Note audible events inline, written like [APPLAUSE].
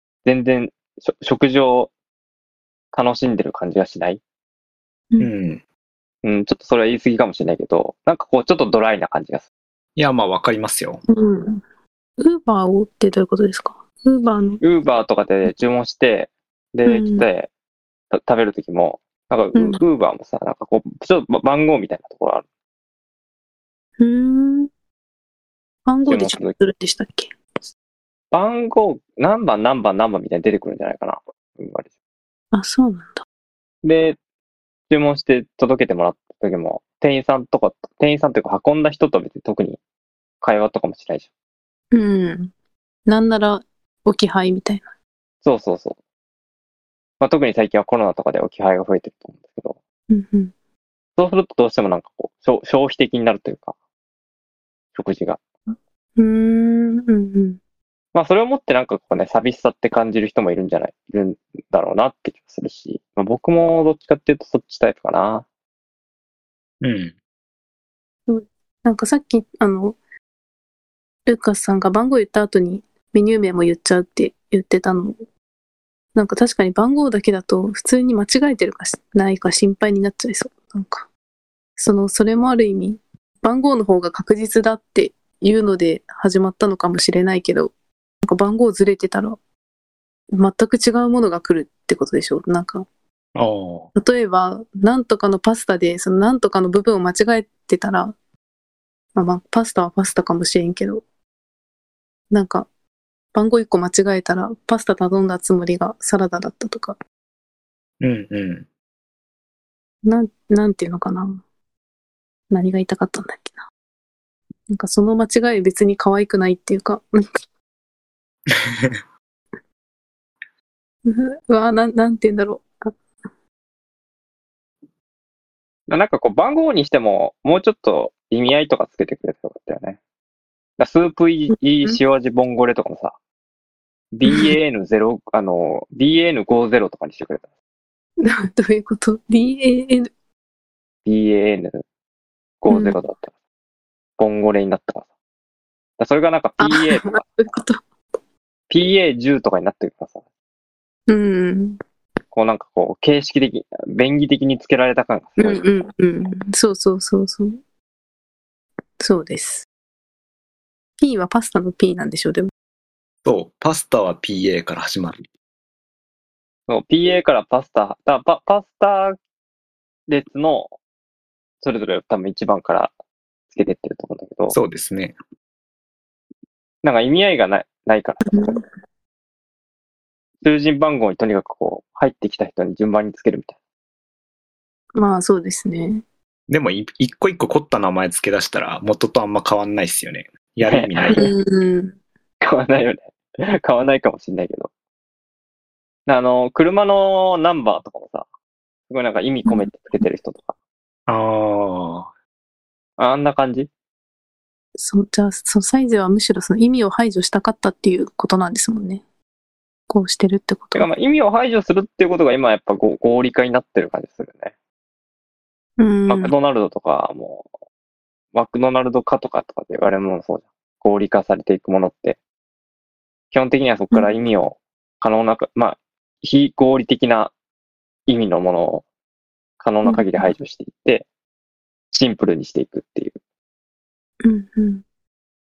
全然しょ、食事を楽しんでる感じがしない。うん。うん、ちょっとそれは言い過ぎかもしれないけど、なんかこう、ちょっとドライな感じがすいや、まあわかりますよ。うん。ウーバーをってどういうことですかウーバーの。る。ウーバーとかで注文して、で、うん来て、た食べるときも、なんかウ、うんウーバーもさ、なんかこう、ちょっとば番号みたいなところある。うーん。番号で注文するんでしたっけ番号、何番何番何番みたいに出てくるんじゃないかな。うんあれあ、そうなんだ。で、注文して届けてもらった時も、店員さんとか、店員さんというか運んだ人と別に特に会話とかもしないじうん。なんなら、置き配みたいな。ゃん。そうそうそう。まあ、特に最近はコロナとかで置き配が増えてると思うんですけど、うんうん。そうするとどうしてもなんかこう、消消費的になるというか、食事が。うーん、うんうん。まあそれをもってなんかこうね、寂しさって感じる人もいるんじゃない、いるんだろうなって気がするし、まあ僕もどっちかっていうとそっちタイプかな。うん。なんかさっき、あの、ルーカスさんが番号言った後にメニュー名も言っちゃうって言ってたの。なんか確かに番号だけだと普通に間違えてるかしないか心配になっちゃいそう。なんか、その、それもある意味、番号の方が確実だっていうので始まったのかもしれないけど、なんか番号ずれてたら、全く違うものが来るってことでしょなんか、ああ。例えば、なんとかのパスタで、そのなんとかの部分を間違えてたら、まあまあ、パスタはパスタかもしれんけど、なんか、番号一個間違えたら、パスタ頼んだつもりがサラダだったとか、うんうん。 [LAUGHS] なん、なんていうのかな。何が言いたかったんだっけな。なんかその間違い別に可愛くないっていうか、 [LAUGHS] なんかうわ、なん、なんて言うんだろう。あなんかこう番号にしても、もうちょっと意味合いとかつけてくれたらよかったよね。だスープいい塩味ボンゴレとかもさ、BAN0、あの、BAN50 とかにしてくれたら。などう [LAUGHS] いうこと ?DAN。 BAN50 だったら。ゴンゴレになったからさ。だからそれがなんか PA とそうか、いうこと。 PA10 とかになってるからさ、うん。こうなんかこう、形式的、便宜的につけられた感がすうんごい。うんうん。そうそうそうそう。そうです。P はパスタの P なんでしょう、でも。そう、パスタは PA から始まる。そう PA からパスタ、だパパスタ列の、それぞれ多分一番からつけてってると思うんだけど、そうですね。なんか意味合いがないないから、うん数字番号にとにかくこう、入ってきた人に順番につけるみたいまあそうですね。でも、い一個一個凝った名前付け出したら、元とあんま変わんないっすよね。やる意味ない。うん。な。 [LAUGHS] 買わないよね。 [LAUGHS] 買わないかもしんないけど。あの、車のナンバーとかもさ、すごいなんか意味込めてつけてる人とか、ああ、あんな感じそう、じゃあ、そのサイズはむしろその意味を排除したかったっていうことなんですもんね。こうしてるってことてかは。まあ意味を排除するっていうことが今やっぱご合理化になってる感じするよね。うん。マクドナルドとかも、マクドナルド化とかとかって言われるものもそうじゃん。合理化されていくものって。基本的にはそこから意味を可能なか、まあ、非合理的な意味のものを可能な限り排除していって、シンプルにしていくっていう。うんうん。